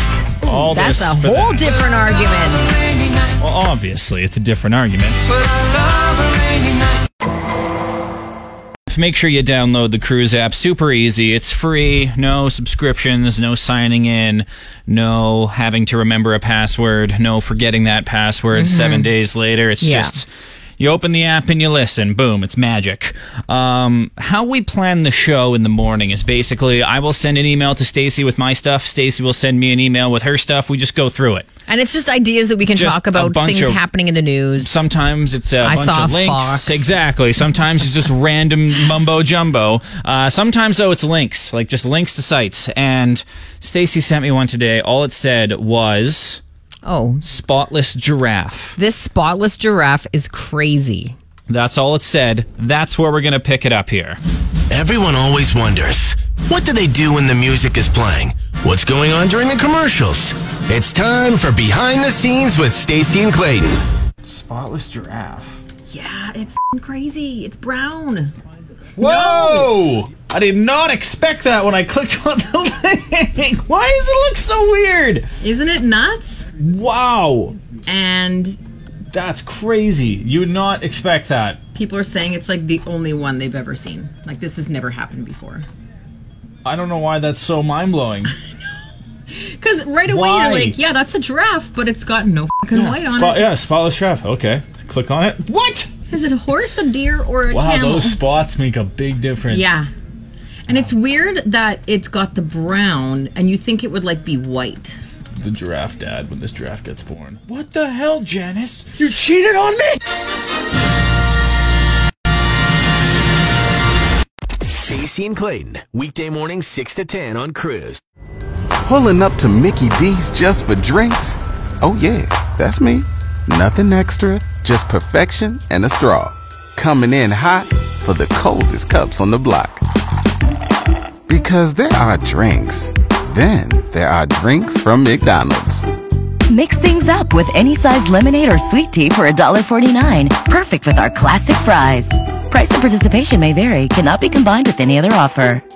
All that's this a for whole that. different argument. Well, obviously, it's a different argument. Make sure you download the Cruise app. Super easy. It's free. No subscriptions, no signing in, no having to remember a password, no forgetting that password seven days later. It's Yeah. just you open the app and you listen. Boom, it's magic. Um, how we plan the show in the morning is basically I will send an email to Stacy with my stuff. Stacy will send me an email with her stuff. We just go through it. And it's just ideas that we can Just talk a about bunch things of- happening in the news. Sometimes it's a I bunch saw of links. Fox. Exactly. Sometimes it's just random mumbo jumbo. Uh, sometimes though it's links, like just links to sites. And Stacy sent me one today. All it said was Oh, Spotless giraffe. this spotless giraffe is crazy. That's all it said. That's where we're going to pick it up here. Everyone always wonders what do they do when the music is playing? What's going on during the commercials? It's time for Behind the Scenes with Stacy and Clayton. Spotless giraffe. Yeah, it's crazy. It's brown. Whoa! I did not expect that when I clicked on the link. Why does it look so weird? Isn't it nuts? Wow, And that's crazy. You would not expect that. people are saying it's like the only one they've ever seen. Like this has never happened before. I don't know why that's so mind blowing. Because right away Why? you're like, yeah, that's a giraffe, but it's got no fucking white on it. yeah, spotless chef. Okay, click on it. What? Is it a horse, a deer, or a Wow, camel? those spots make a big difference. yeah. And it's weird that it's got the brown, and you think it would like be white. The giraffe dad when this giraffe gets born. What the hell, Janice? You cheated on me. Stacy and Clayton, weekday morning 6 to 10 on Cruise. Pulling up to Mickey D's just for drinks? Oh, yeah, that's me. Nothing extra, just perfection and a straw. Coming in hot for the coldest cups on the block. Because there are drinks, then there are drinks from McDonald's. Mix things up with any size lemonade or sweet tea for $1.49. Perfect with our classic fries. Price and participation may vary, cannot be combined with any other offer.